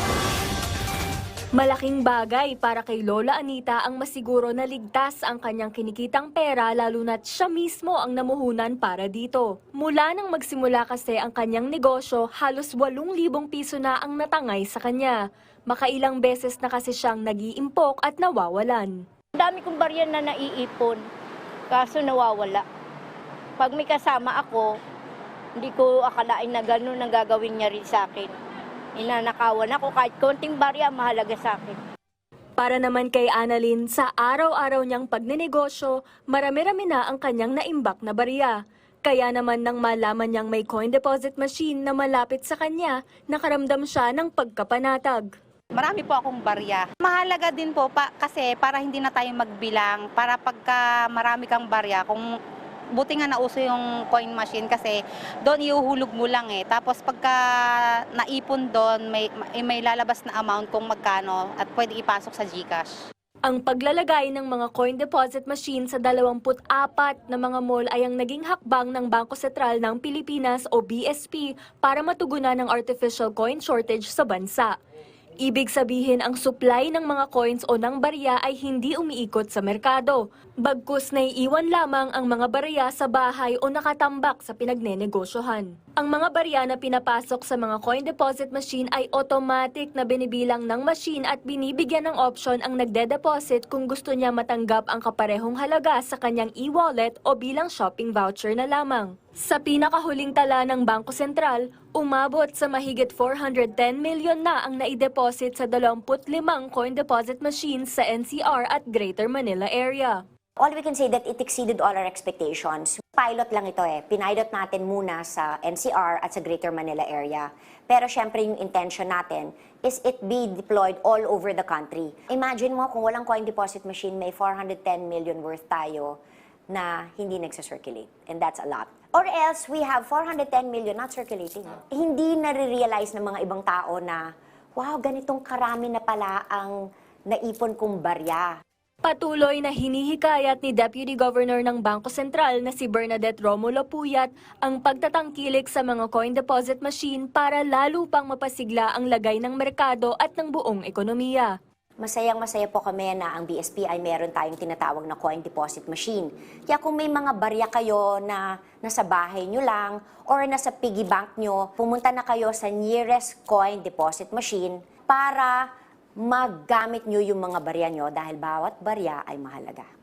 Malaking bagay para kay Lola Anita ang masiguro na ligtas ang kanyang kinikitang pera lalo na't siya mismo ang namuhunan para dito. Mula nang magsimula kasi ang kanyang negosyo, halos 8,000 piso na ang natangay sa kanya. Makailang beses na kasi siyang nag-iimpok at nawawalan. Dami kong baryan na naiipon, kaso nawawala. Pag may kasama ako, hindi ko akalain na gano'n ang gagawin niya rin sa akin. Inanakawan ako, kahit konting barya, mahalaga sa akin. Para naman kay Annalyn, sa araw-araw niyang pagnenegosyo, marami-rami na ang kanyang naimbak na barya. Kaya naman nang malaman niyang may coin deposit machine na malapit sa kanya, nakaramdam siya ng pagkapanatag. Marami po akong barya. Mahalaga din po pa, kasi para hindi na tayo magbilang, para pagka marami kang barya, kung buti nga nauso yung coin machine kasi doon iuhulog mo lang eh. Tapos pagka naipon doon, may, may, lalabas na amount kung magkano at pwede ipasok sa GCash. Ang paglalagay ng mga coin deposit machine sa 24 na mga mall ay ang naging hakbang ng Bangko Sentral ng Pilipinas o BSP para matugunan ang artificial coin shortage sa bansa. Ibig sabihin ang supply ng mga coins o ng barya ay hindi umiikot sa merkado. Bagkus na iiwan lamang ang mga barya sa bahay o nakatambak sa pinagnenegosyohan. Ang mga barya na pinapasok sa mga coin deposit machine ay automatic na binibilang ng machine at binibigyan ng option ang nagde-deposit kung gusto niya matanggap ang kaparehong halaga sa kanyang e-wallet o bilang shopping voucher na lamang. Sa pinakahuling tala ng Bangko Sentral, umabot sa mahigit 410 milyon na ang naideposit sa 25 coin deposit machines sa NCR at Greater Manila area. All we can say that it exceeded all our expectations. Pilot lang ito eh. Pinilot natin muna sa NCR at sa Greater Manila area. Pero syempre yung intention natin is it be deployed all over the country. Imagine mo kung walang coin deposit machine, may 410 million worth tayo na hindi nagsa-circulate. And that's a lot. Or else, we have 410 million not circulating. Hindi nare-realize ng mga ibang tao na, wow, ganitong karami na pala ang naipon kong barya. Patuloy na hinihikayat ni Deputy Governor ng Bangko Sentral na si Bernadette Romulo Puyat ang pagtatangkilik sa mga coin deposit machine para lalo pang mapasigla ang lagay ng merkado at ng buong ekonomiya. Masayang masaya po kami na ang BSP ay meron tayong tinatawag na coin deposit machine. Kaya kung may mga barya kayo na nasa bahay nyo lang or nasa piggy bank nyo, pumunta na kayo sa nearest coin deposit machine para maggamit nyo yung mga barya nyo dahil bawat barya ay mahalaga.